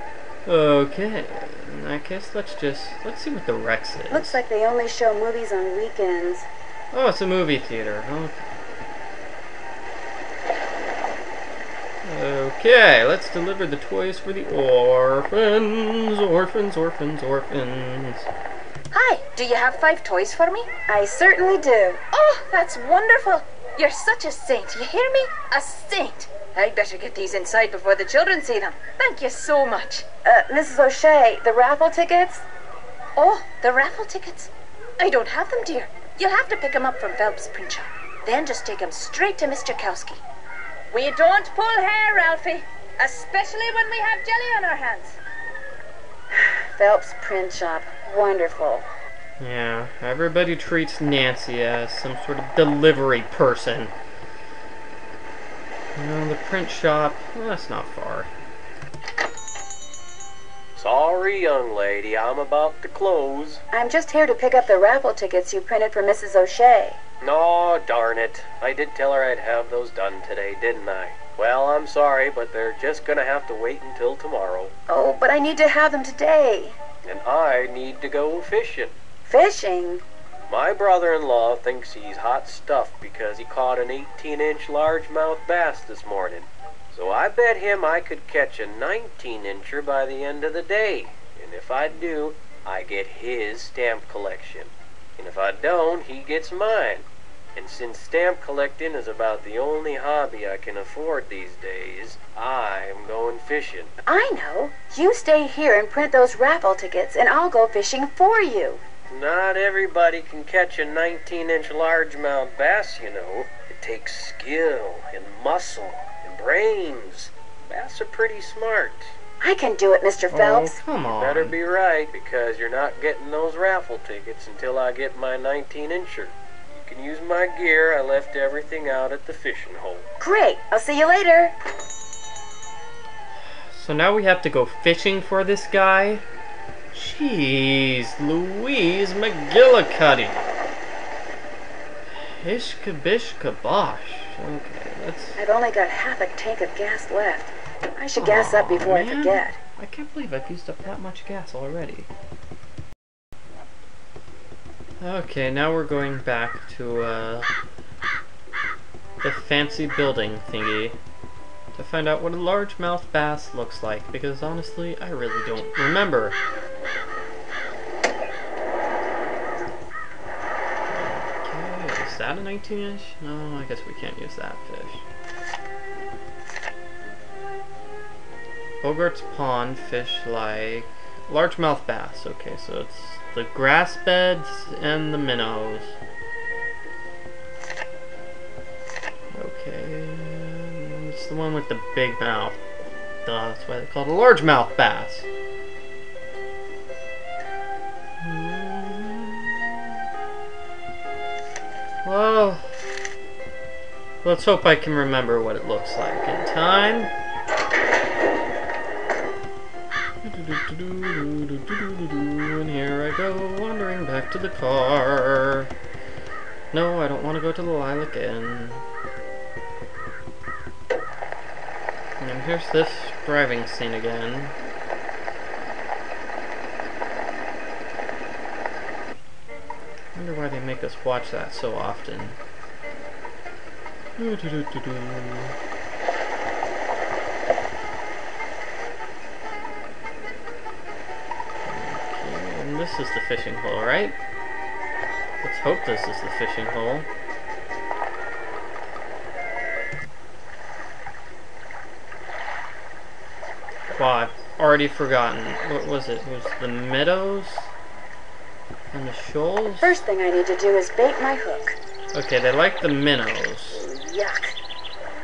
Okay. I guess let's just let's see what the Rex is. Looks like they only show movies on weekends. Oh, it's a movie theater. Okay. Okay, let's deliver the toys for the orphans, orphans, orphans, orphans. Do you have five toys for me? I certainly do. Oh, that's wonderful. You're such a saint. You hear me? A saint. I'd better get these inside before the children see them. Thank you so much. Uh, Mrs. O'Shea, the raffle tickets? Oh, the raffle tickets. I don't have them, dear. You'll have to pick them up from Phelps Print Shop. Then just take them straight to Mr. Kowski. We don't pull hair, Ralphie. Especially when we have jelly on our hands. Phelps Print Shop. Wonderful. Yeah, everybody treats Nancy as some sort of delivery person. You know, the print shop, well, that's not far. Sorry, young lady, I'm about to close. I'm just here to pick up the raffle tickets you printed for Mrs. O'Shea. No, darn it. I did tell her I'd have those done today, didn't I? Well, I'm sorry, but they're just gonna have to wait until tomorrow. Oh, but I need to have them today. And I need to go fishing. Fishing? My brother-in-law thinks he's hot stuff because he caught an 18-inch largemouth bass this morning. So I bet him I could catch a 19-incher by the end of the day. And if I do, I get his stamp collection. And if I don't, he gets mine. And since stamp collecting is about the only hobby I can afford these days, I'm going fishing. I know. You stay here and print those raffle tickets, and I'll go fishing for you. Not everybody can catch a 19-inch largemouth bass, you know. It takes skill and muscle and brains. Bass are pretty smart. I can do it, Mr. Oh, Phelps. Oh, come on. You Better be right, because you're not getting those raffle tickets until I get my 19-incher. You can use my gear. I left everything out at the fishing hole. Great. I'll see you later. So now we have to go fishing for this guy? Jeez, Louise McGillicuddy. Ishka bishka bosh. Okay, let's... I've only got half a tank of gas left. I should gas up before I forget. I can't believe I've used up that much gas already. Okay, now we're going back to, uh, the fancy building thingy to find out what a largemouth bass looks like, because honestly, I really don't remember. Okay, is that a 19 inch? No, I guess we can't use that fish. Bogart's Pond fish like largemouth bass. Okay, so it's the grass beds and the minnows. Okay, it's the one with the big mouth. Duh, that's why they call it a largemouth bass. Well, let's hope I can remember what it looks like in time. And here I go, wandering back to the car. No, I don't want to go to the Lilac Inn. And here's this driving scene again. Wonder why they make us watch that so often. This is the fishing hole, right? Let's hope this is the fishing hole. Wow, I've already forgotten. What was it? It was the meadows? And the shoals? First thing I need to do is bait my hook. Okay, they like the minnows. Yuck.